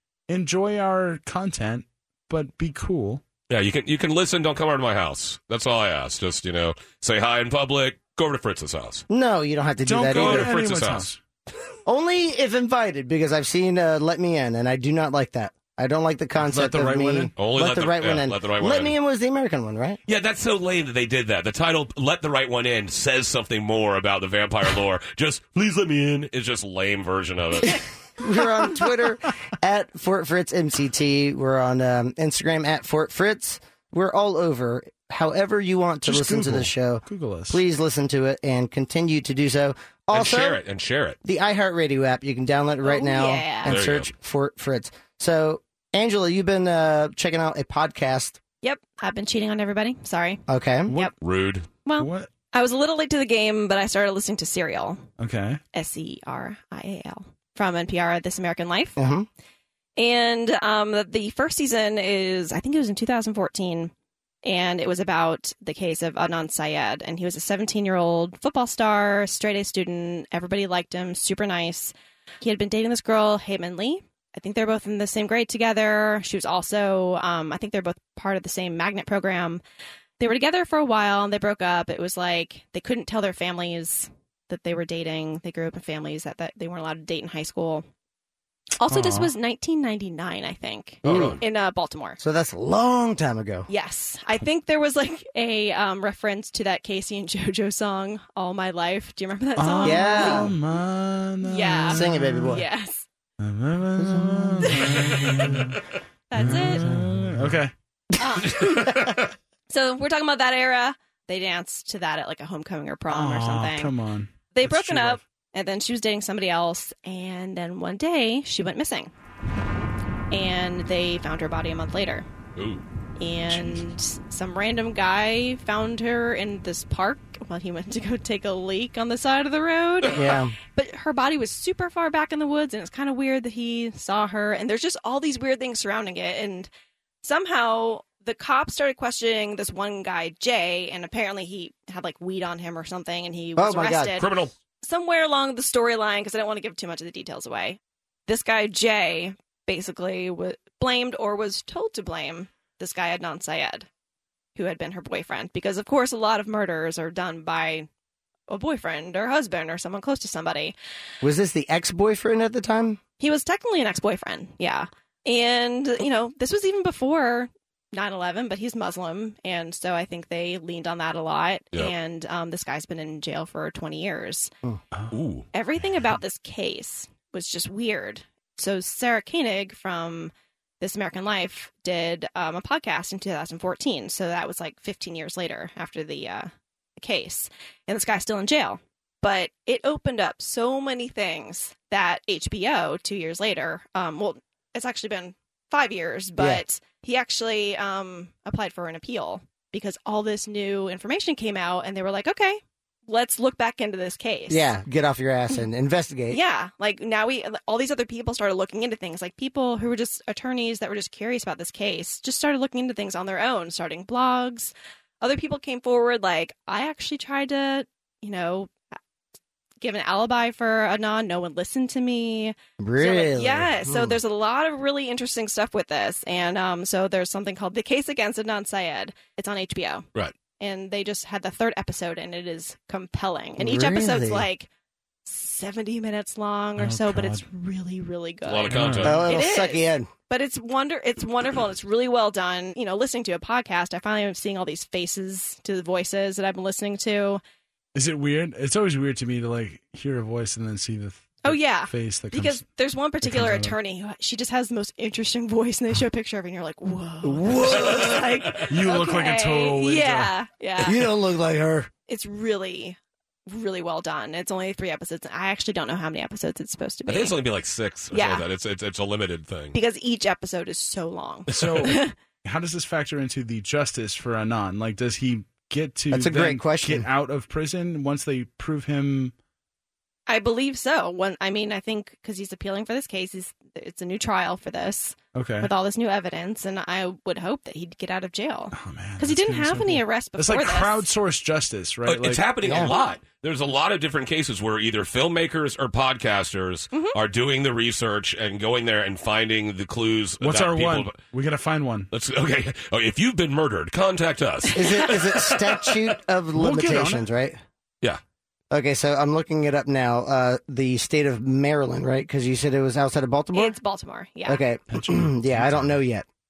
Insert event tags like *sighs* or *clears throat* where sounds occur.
Enjoy our content, but be cool. Yeah, you can you can listen. Don't come over to my house. That's all I ask. Just you know, say hi in public. Go over to Fritz's house. no, you don't have to do Don't that go either. to Fritz's anyone's house. Only if invited, because I've seen uh, "Let Me In," and I do not like that. I don't like the concept the of right me. one in? Only let the, the- right one yeah, in. let the right one in. me in was the American one, *laughs* right? Yeah, that's so lame that they did that. The title "Let the Right One In" says something more about the vampire *laughs* lore. Just please let me in is just lame version of *laughs* it. We're on Twitter at Fort Fritz MCT. We're on um, Instagram at Fort Fritz. We're all over. However you want to Just listen to Google. the show, Google us. please listen to it and continue to do so. and Also, share it and share it. the iHeartRadio app. You can download it right Oh, now yeah. and There you search Fort Fritz. So, Angela, you've been uh, checking out a podcast. Yep, I've been cheating on everybody. Sorry. Okay. Mm-hmm. Rude. Well, What? I was a little late to the game, but I started listening to Serial, Okay. S E R I A L, from NPR This American Life. Mhm. And um, the- the first season is, I think it was in 2014, and it was about the case of Adnan Syed. And he was a 17 year old football star, straight A student. Everybody liked him, super nice. He had been dating this girl, Heyman Lee, I think they're both in the same grade together. She was also, um, I think they're both part of the same magnet program. They were together for a while and they broke up. It was like they couldn't tell their families that they were dating. They grew up in families that, that they weren't allowed to date in high school. Also, this Aw. was 1999, I think, Oh, in, really? in uh, Baltimore. So that's a long time ago. Yes, I think there was like a um, reference to that Casey and *laughs* JoJo song "All My Life." Do you remember that song? Ah. Yeah. Yeah. Sing it, baby boy. *laughs* Yes, that's it. *laughs* okay. Um, *laughs* so we're talking about that era. They danced to that at like a homecoming or prom or Aw, something. Come on. they That's broken true up, love. and then she was dating somebody else, and then one day she went missing, and they found her body a month later. Ooh. and some random guy found her in this park while he went to go take a leak on the side of *clears throat* the road. Yeah. But her body was super far back in the woods, and it's kind of weird that he saw her. And there's just all these weird things surrounding it. And somehow the cops started questioning this one guy, Jay, and apparently he had like weed on him or something, and he Oh was my God, arrested Criminal. somewhere along the storyline because I don't want to give too much of the details away. This guy Jay basically w- blamed or was told to blame this guy Adnan Syed, who had been her boyfriend, because of course a lot of murders are done by a boyfriend or husband or someone close to somebody. Was this the ex boyfriend at the time? He was technically an ex-boyfriend, yeah, and you know this was even before. 9-11 but he's muslim and so i think they leaned on that a lot Yeah. and um, this guy's been in jail for 20 years Ooh. everything about this case was just weird. So Sarah Koenig from This American Life did um, a podcast in 2014. So that was like 15 years later after the, uh, the case, and this guy's still in jail. But it opened up so many things that HBO two years later, um, well, it's actually been five years, but he actually um, applied for an appeal because all this new information came out, and they were like, okay, let's look back into this case. Yeah. Get off your ass and investigate. Yeah, like now we all these other people started looking into things. Like people who were just attorneys that were just curious about this case just started looking into things on their own, starting blogs. Other people came forward like I actually tried to, you know, give an alibi for Adnan, no one listened to me. So, like, Really? yeah, so Hmm. there's a lot of really interesting stuff with this. And um so there's something called The Case Against Adnan Syed. It's on HBO. Right. And they just had the third episode and it is compelling. And each episode's Really? like 70 minutes long or Oh, so, but God. it's really really good. A lot of content. Oh, *laughs* It it'll suck is. you in. but it's wonder it's wonderful and it's really well done. You know, listening to a podcast, I finally am seeing all these faces to the voices that I've been listening to. Is it weird? It's always weird to me to like hear a voice and then see the, Oh, yeah. face that Because *laughs* comes. there's one particular comes out of- attorney who she just has the most interesting voice, and they show a picture of her, and you're like, "Whoa!" Whoa. like, *laughs* You look like a okay, total loser. Yeah, yeah. you don't look like her. It's really, really well done. It's only three episodes. and I actually don't know how many episodes it's supposed I to be think it's only been like six or Yeah. something like that. It's, it's, it's a limited thing. because each episode is so *laughs* long. So, how does this factor into the justice for Anon? Like, does he get to That's a then great question. get out of prison once they prove him? I believe so. When I mean, I think because he's appealing for this case, he's, it's a new trial for this Okay. with all this new evidence, and I would hope that he'd get out of *sighs* jail Oh man, because he that's didn't gonna be have so any cool. arrests It's before like this. crowdsourced justice, right? But like, Uh, it's happening Yeah. a lot. There's a lot of different cases where either filmmakers or podcasters Mhm. are doing the research and going there and finding the clues. What's that our people- one? We gotta find one. Let's okay. Oh, if you've been murdered, contact us. Is it is it statute of We'll get on it. limitations, right? Yeah. Okay, so I'm looking it up now. Uh, the state of Maryland, right? Because you said it was outside of Baltimore. It's Baltimore. Yeah. okay. *clears throat* yeah, I don't know yet,